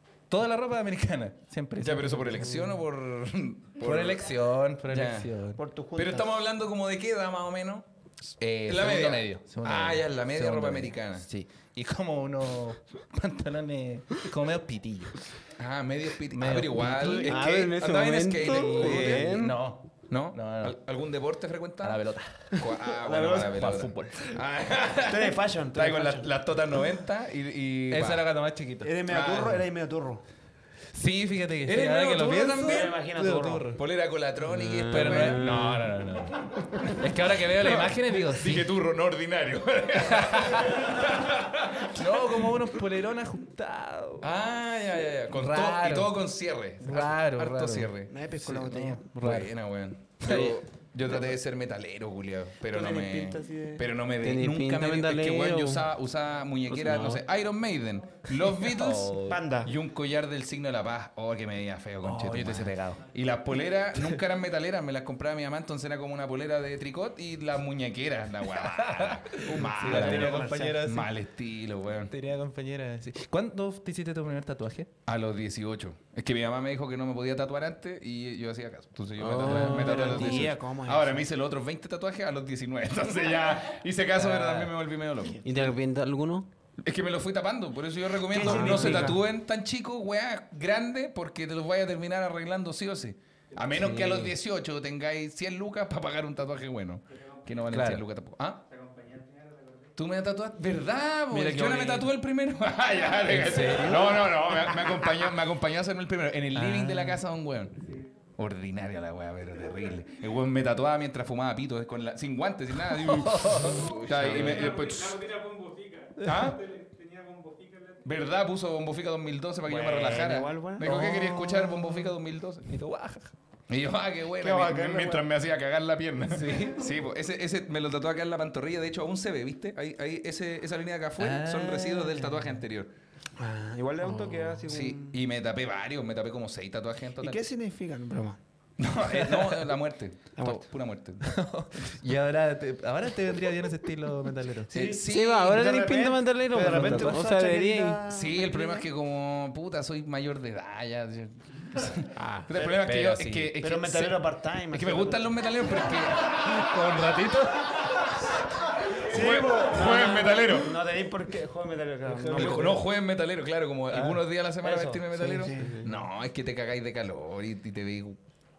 Toda la ropa americana, siempre. Ya, pero eso por elección o por. por, elección, por Ya. elección. Por tu junta. Pero estamos hablando como de qué edad más o menos. Eh, La segundo media. medio. segundo Ah, medio. ya, la media Segundo ropa medio. americana. Sí. Y como unos pantalones, como medio pitillo. Ah, medio pit. Ah, Medio pero igual. piti. skate. Ah, pero en ese Andaba en momento, skate. el Urrutia. Eh, Bien. no. ¿No? No, no. ¿Al- ¿Algún deporte frecuentado? A la pelota. Cu- Ah, bueno, a la pelota. Pa' fútbol. Ah, Tú eres fashion. tú eres Traigo las fashion. las totas 90 y. y Esa va. era cuando más chiquito. Eres medio Ah. turro, eres medio turro. Sí, fíjate que sí. ¿Eres ahora medio que lo turro pienso, también? Me imagino medio turro. Polera Colatronic y esto. Pero Ah, no, es- no, no, no, no. Es que ahora que veo las imágenes digo, sí. Dije turro, no ordinario. No, como unos polerón ajustados. ah, ya, ya, ya. Con todo- y Raro. todo con cierre. Raro, Harto raro. cierre. Nadie pescó la botella. Buena, weón. Pero, Yo traté de ser metalero, Julián, pero Tú no tenés me pinta así de- pero no me de, Tenés nunca pinta me es que metalero. weón, yo usaba, usaba muñequeras, no. No. sé, Iron Maiden, los Beatles Panda. y un collar del signo de la paz. Oh, que me veía feo, conchetumare. yo te hubiese pegado. Y las poleras nunca eran metaleras, me las compraba mi mamá, entonces era como una polera de tricot y las muñequeras, la weá. Ah, Sí, Ah, la tenía Mal, compañera así. mal estilo, weón. Tenía compañera así. ¿Cuándo te hiciste tu primer tatuaje? A los 18. Es que mi mamá me dijo que no me podía tatuar antes y yo hacía caso. Entonces yo me Oh, tatué, me tatué a los tía, 18. ¿cómo es Ahora eso? me hice los otros 20 tatuajes a los 19. Entonces ya hice caso, pero también me volví medio loco. ¿Y te arrepientes de alguno? Es que me los fui tapando. Por eso yo recomiendo ¿Qué no se significa? tatúen tan chicos, weá, grande, porque te los vaya a terminar arreglando sí o sí. A menos que a los 18 tengáis 100 lucas para pagar un tatuaje bueno. Que no valen Claro. 100 lucas tampoco. ¿Ah? ¿Tú me tatuaste? ¿Verdad? Mira Mira, qué yo no me bonito. tatué el primero. Ah, ya, déjate. No, no, no. Me, me acompañó, me acompañó a hacerme el primero. En el living de la casa de un weón. Ordinaria la weá, pero terrible. El weón me tatuaba mientras fumaba pito, con la- sin guantes, sin nada. Y, y me- y después. ¿Ah? ¿Verdad? Puso Bombofica 2012 para que yo me Bueno, relajara. igual, bueno. Oh. Me dijo que quería escuchar Bombofica 2012. Y yo, "Guaja". Y yo, ah, qué Qué bueno. bacán, mientras me hacía cagar la pierna. Sí, sí pues, ese, ese me lo tatué acá en la pantorrilla. De hecho, aún se ve, ¿viste? Ahí, ahí, ese, esa línea de acá afuera Ah. son residuos del tatuaje anterior. Igual de auto que así Sí, y me tapé varios. Me tapé como seis tatuajes en Oh. ¿Y total. qué significan, broma? No, eh, no, la muerte. La Todo, muerte. pura muerte. Y ahora te, ahora te vendría bien ese estilo metalero. Eh, Sí, Sí, va, ahora de tenés pinta repente- metalero. De pero repente, tampoco- vos, o sea, Sacha, debería ir. querida- Sí, el problema es que como, puta, soy mayor de edad ya. yo- Ah, el problema es que pero yo... Es sí. que, es Pero que metalero se- part-time. Es que me gustan los metaleros, pero es que... ¿Con ratito? Jue- jueves metalero. No tenéis por qué. Jueves metalero, claro. No, me- no jueves metalero, claro, como algunos días a la semana Ah, eso, vestirme sí, metalero. sí, sí. No, es que te cagáis de calor y, y te veis